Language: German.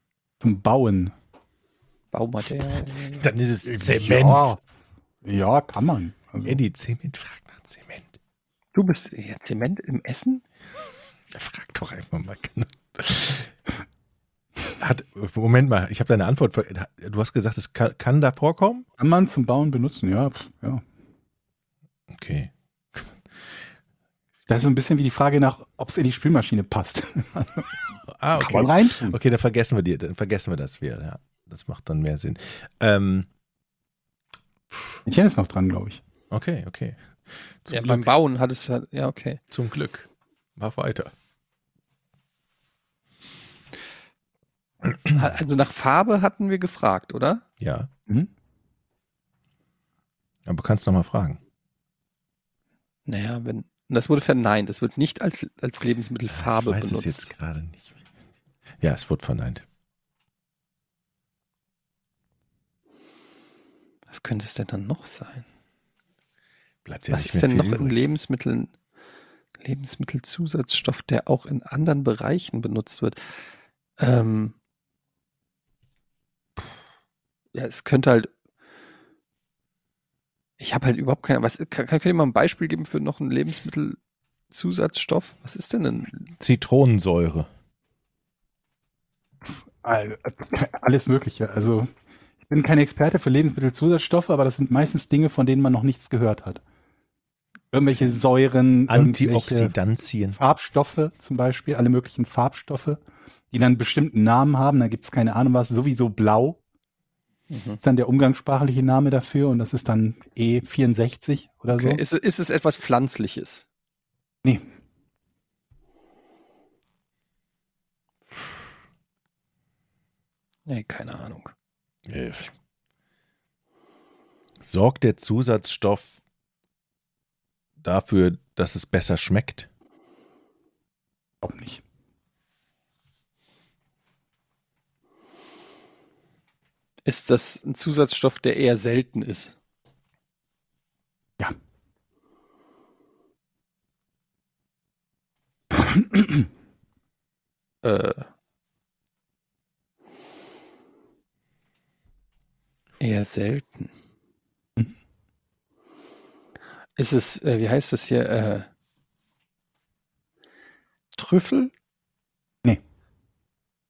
Zum Bauen. Baumaterial. Dann ist es Ja, ja kann man. Also, Eddie, Zement, frag nach Zement. Du bist ja, Zement im Essen? Frag doch einfach mal. Hat, Moment mal, ich habe deine Antwort. Du hast gesagt, es kann, kann da vorkommen? kann man zum Bauen benutzen, ja. ja. Okay. Das ist so ein bisschen wie die Frage nach, ob es in die Spülmaschine passt. Ah, Kann man okay. reintun. Okay, dann vergessen wir die, dann vergessen wir das wieder. Ja, das macht dann mehr Sinn. Ähm, Ich kenne es noch dran, glaube ich. okay, okay. Zum, Ja, beim Glück, Bauen hat es halt, ja, okay. zum Glück. Mach weiter. Also nach Farbe hatten wir gefragt, oder? Ja. Mhm. Aber kannst noch mal fragen. Naja, wenn, das wurde verneint. Das wird nicht als, als Lebensmittelfarbe ich weiß benutzt. es jetzt gerade nicht. Ja, es wurde verneint. Was könnte es denn dann noch sein? Bleibt ja Was nicht ist mehr denn noch in übrig. Lebensmitteln, Lebensmittelzusatzstoff, der auch in anderen Bereichen benutzt wird? Ähm, ja, es könnte halt. Ich habe halt überhaupt keine. Was kann, könnt ihr mal ein Beispiel geben für noch einen Lebensmittelzusatzstoff? Was ist denn ein Zitronensäure. All- Alles Mögliche. Also, bin kein Experte für Lebensmittelzusatzstoffe, aber das sind meistens Dinge, von denen man noch nichts gehört hat. Irgendwelche Säuren, irgendwelche Antioxidantien. Farbstoffe zum Beispiel, alle möglichen Farbstoffe, die dann einen bestimmten Namen haben. Da gibt es keine Ahnung was, sowieso blau Mhm. ist dann der umgangssprachliche Name dafür und das ist dann E64 oder so. Okay. Ist, ist es etwas Pflanzliches? Nee. Nee, keine Ahnung. Sorgt der Zusatzstoff dafür, dass es besser schmeckt? Auch nicht. Ist das ein Zusatzstoff, der eher selten ist? Ja. Äh. Eher selten. Mhm. Ist es, äh, wie heißt das hier? Äh, Trüffel?